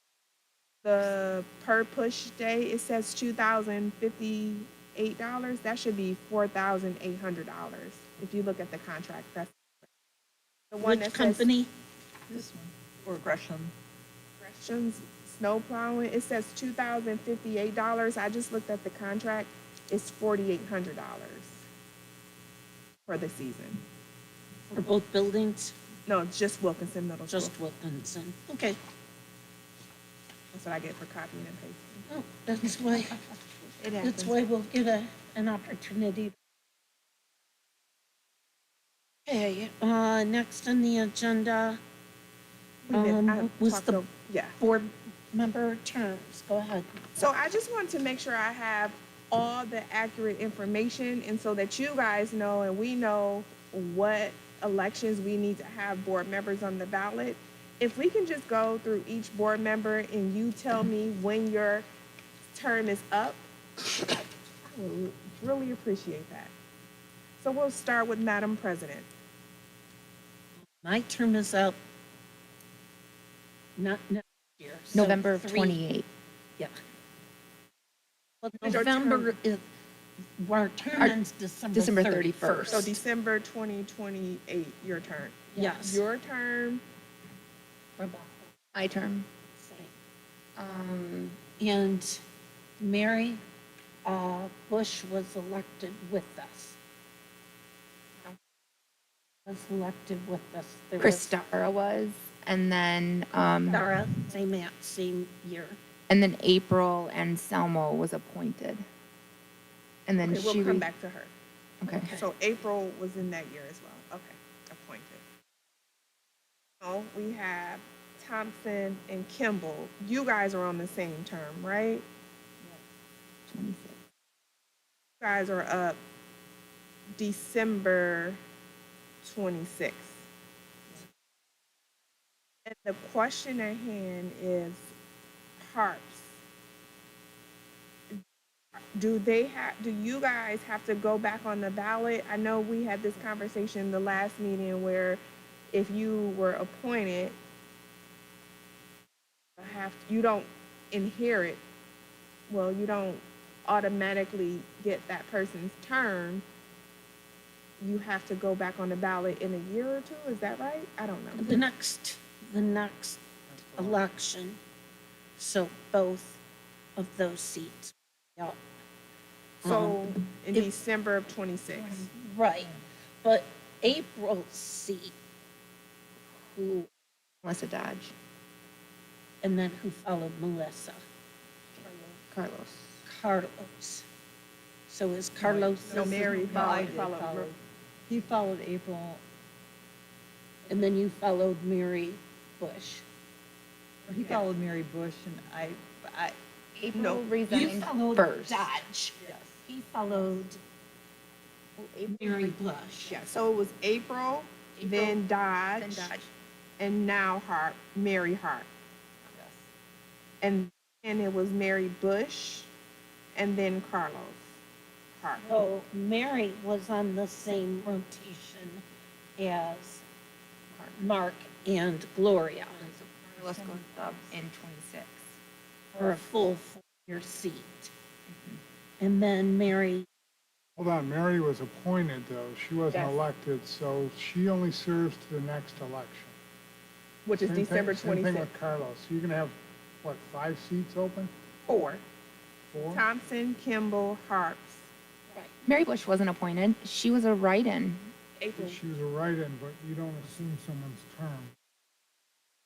the per push day, it says two thousand fifty-eight dollars, that should be four thousand eight hundred dollars, if you look at the contract, that's. the one Which that says company? This one, or Gresham. corrections, Snow plowing, it says two thousand fifty-eight dollars, I just looked at the contract, it's forty-eight hundred dollars for the season. For both buildings? No, it's just Wilkinson Middle School, Just Wilkinson. Okay. that's what I get for copying and pasting. Oh, That's why, It that's happens. why we'll get a, an opportunity. Okay, uh, next on the agenda, We've been- Um, I was talked the- o- Yeah, board member terms. Go ahead. so I just want to make sure I have all the accurate information and so that you guys know and we know what elections we need to have board members on the ballot. If we can just go through each board member and you tell me when your term is up, I would really appreciate that. So we'll start with Madam President. My term is up. Not next year. so November of three- 28. Yeah. Well, Is our term- November is, our term Our- ends December December 31st. So December twenty twenty-eight, your turn. Yes. Your term, Rebecca. My term. Um, And Mary uh, Bush was elected with us. Was elected with us. There was Christara was, and then, um, Dara, same, a- same year. and then April and Selmo was appointed. And then okay, she, we'll come re- back to her. okay, Okay. So April was in that year as well. Okay, appointed. Oh, we have Thompson and Kimball. You guys are on the same term, right? You 26. guys are up December twenty-sixth. And the question at hand is harps. Do they have, do you guys have to go back on the ballot? I know we had this conversation the last meeting where if you were appointed, you have, you don't inherit, well, you don't automatically get that person's term. You have to go back on the ballot in a year or two, is that right? I don't know. The next, the next election, so both of those seats. Yeah. So in if- December of twenty-six. Right, but April's seat, who Melissa Dodge, And then who followed Melissa? Carlos. Carlos. So is Carlos? No, Mary followed, Mary followed Ro- He followed April, And then you followed Mary Bush. or he Yeah. followed Mary Bush and I, I, April You resigned followed first. Dodge. yes. He followed Mary Bush. Yeah, so it was April, then Then Dodge, Dodge. and now Hart, Mary Hart. And then it was Mary Bush, and then Carlos Hart. So Oh, Mary was on the same rotation as Mark and Gloria Carlos goes up in 26. for a full four-year seat. Mm-hmm. And then Mary Hold on, Mary was appointed though, she wasn't Yes. elected, so she only serves to the next election. Which is Same thing- December Same thing twenty-sixth. with Carlos, so you're gonna have, what, five seats open? Four, Four? Thompson, Kimball, Harps. Mary Bush wasn't appointed. She was a write-in. April, She was a write-in, but you don't assume someone's term.